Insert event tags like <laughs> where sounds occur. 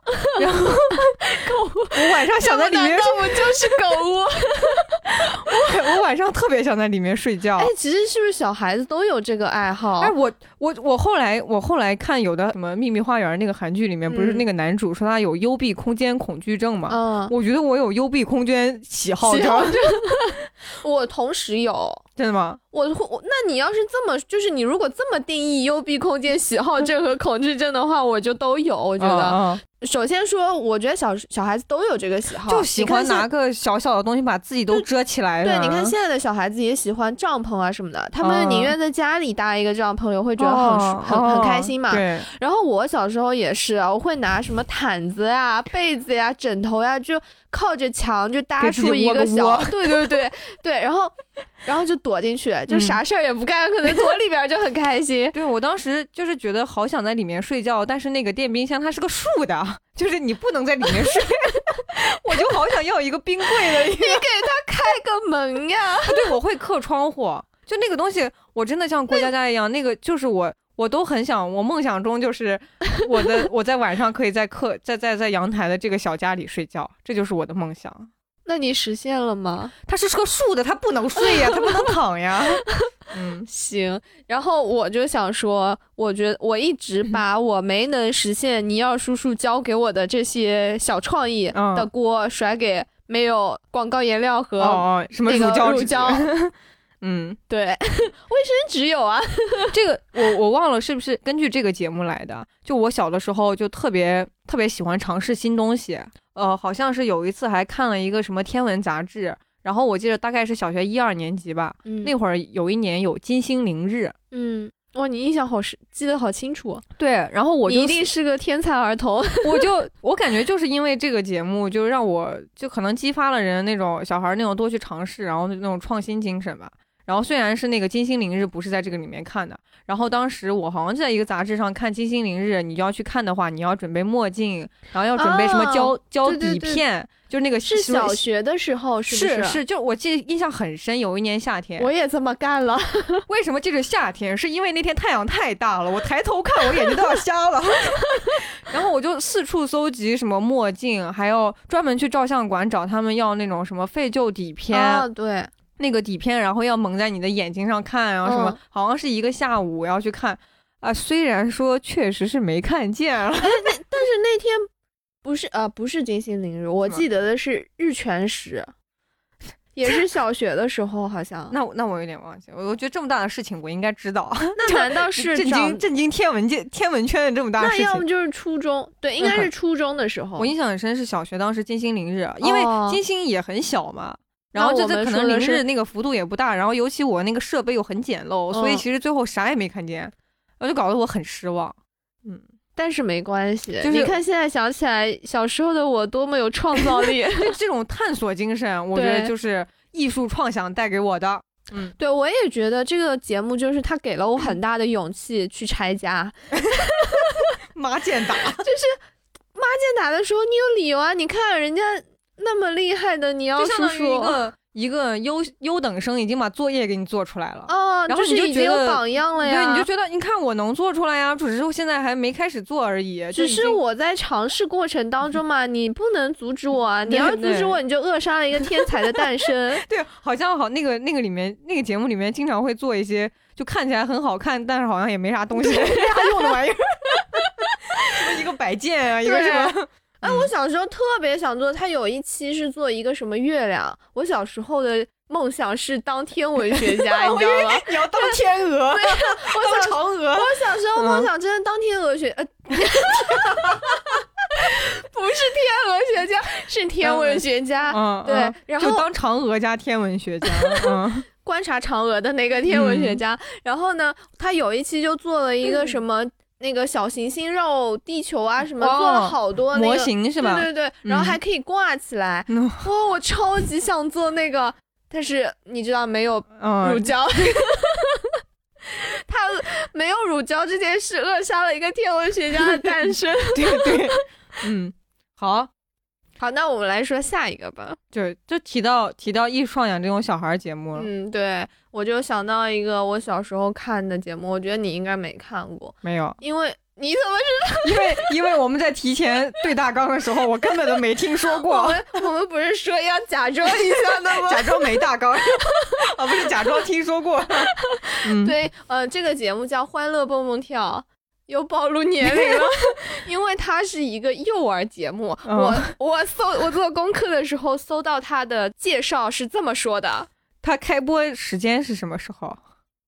然后我晚上想在里面，我就是狗窝。 <laughs> 我晚上特别想在里面睡觉哦哎。，其实是不是小孩子都有这个爱好？哎，我我我后来我后来看有的什么《秘密花园》那个韩剧里面，不是嗯那个男主说他有幽闭空间恐惧症嘛？嗯，我觉得我有幽闭空间喜好喜症，好我同时有。 <laughs> 真的吗？我会，我那你要是这么，就是你如果这么定义幽闭空间喜好症和恐惧症的话，我就都有。我我觉得，嗯首先说，我觉得小小孩子都有这个喜好，就喜欢你看拿现。个小小的东西把自己都嗯遮起来。嗯对是，吧你看现在的小孩子也喜欢帐篷啊什么的，他们嗯宁愿在家里搭一个帐篷，也会觉得很舒、哦很很开心嘛哦。对，然后我小时候也是啊，我会拿什么毯子呀、被子呀、枕头呀，就靠着墙就搭给自己出一窝个小，窝对对对对，然后然后就躲进去，就嗯啥事儿也不干，可能躲里边儿就很开心。对我当时就是觉得好想在里面睡觉，但是那个电冰箱它是个竖的，就是你不能在里面睡。 <laughs> 我就好想要一个冰柜的一个，开个门呀，对，我会刻窗户，就那个东西，我真的像过家家一样，那个就是我。我都很想，我梦想中就是我的，我在晚上可以在客在在在阳台的这个小家里睡觉，这就是我的梦想。那你实现了吗？它是个竖的，它不能睡呀，它不能躺呀。 <laughs> 嗯，行，然后我就想说，我觉得我一直嗯把我没能实现尼尔叔叔教给我的这些小创意嗯的锅甩给没有广告颜料和、哦哦，什么那乳个胶乳之子 <laughs> 胶嗯， <laughs> 对卫生纸有啊，这个我我忘了是不是根据这个节目来的？就我小的时候就特别特别喜欢尝试新东西，呃，好像是有一次还看了一个什么天文杂志，然后我记得大概是小学一二年级吧，嗯那会儿有一年有金星凌日，嗯，哇，你印象好是记得好清楚，哦对，然后我你就一定是个天才儿童。 <laughs> 我就我感觉就是因为这个节目，就让我就可能激发了人那种小孩儿那种多去尝试，然后那种创新精神吧。然后虽然是那个《金星凌日》不是在这个里面看的，然后当时我好像在一个杂志上看《金星凌日》，你要去看的话，你要准备墨镜，然后要准备什么哦胶、胶对对底对片， <laughs> 就是那个是什么小学的时候是不是是，就我记得印象很深，有一年夏天，我也这么干了，为什么这是夏天？是因为那天太阳太大了，我抬头看，我眼睛都要瞎 <laughs> 了。然后我就四处搜集什么墨镜，还有专门去照相馆找他们要那种什么废旧底片，啊，对，那个底片然后要蒙在你的眼睛上看啊，什么、嗯好像是一个下午要去看啊。虽然说确实是没看见啊，但是那天不是啊、呃不是金星凌日，我是吗 <laughs> 记得的是日全食。也是小学的时候，好像。 <laughs> 那我那我有点忘记，我我觉得这么大的事情我应该知道，那难 <laughs> 道是震长惊震惊天文界天文圈的这么大的那事要么情。嗯就是初中，对，应该是初中的时候。我印象很深是小学当时金星凌日，因为哦金星也很小嘛，那然后就我这们可说能凌的是日那个幅度也不大，然后尤其我那个设备又很简陋，所以嗯其实最后啥也没看见，然后就搞得我很失望。 <laughs> 嗯，但是没关系，就是你看现在想起来，小时候的我多么有创造力。就这种探索精神，我觉得对就是艺术创想带给我的。嗯，对，我也觉得这个节目就是它给了我很大的勇气去拆家。马健 <laughs> 达，在打的时候，你有理由啊！你看人家那么厉害的，你要就说相当于一说。个一个优优等生已经把作业给你做出来了。哦，然后就你就是已经有觉得榜样了呀。对，你就觉得你看我能做出来呀，只是我现在还没开始做而已。就只已是经我在尝试过程当中嘛，你不能阻止我 <laughs> 啊！你对要是阻对止我，你就扼杀了一个天才的诞 <laughs> 生。对，好像好那个那个里面那个节目里面经常会做一些就看起来很好看，但是好像也没啥东西 <laughs> 啥用的玩意儿，什么一个摆件 <laughs> 啊，一个对什么，哎，我小时候特别想做，他有一期是做一个什么月亮。我小时候的梦想是当天文学 <laughs> 家，你知道吗？你要当天鹅， <laughs> 我当嫦我娥，小嗯时候梦想真的当天鹅学，呃， <laughs> 不是天鹅学家，是天文学 <laughs> 家。嗯，对嗯然就后当嫦娥加天文学 <laughs> 家，嗯，观察嫦娥的那个天文学家。然后呢，他有一期就做了一个什么、那个小行星绕地球啊，什么、嗯哦做了好多、那个、模型是吧？对对对，然后还可以挂起来。哇、 <laughs> 嗯我超级想做那个，但是你知道没有乳嗯，胶。 <laughs> 他没有乳胶这件事扼杀了一个天文学家的诞 <laughs> 生。嗯对对，嗯，好，好，那我们来说下一个吧。就就提到提到艺术创想这种小孩儿节目了，嗯，对，我就想到一个我小时候看的节目，我觉得你应该没看过，没有，因为你怎么因为因为我们在提前对大纲的时候，我根本都没听说我 <laughs> 过，们 <laughs> 我们不是说要假装一下的吗？假装没大纲， <laughs> 啊，不是假装听说 <laughs> 过。嗯，对，呃，这个节目叫《欢乐蹦蹦跳》，又暴露年龄了，因为它是一个幼儿节目。嗯我我搜我做功课的时候搜到它的介绍是这么说的，他开播时间是什么时候？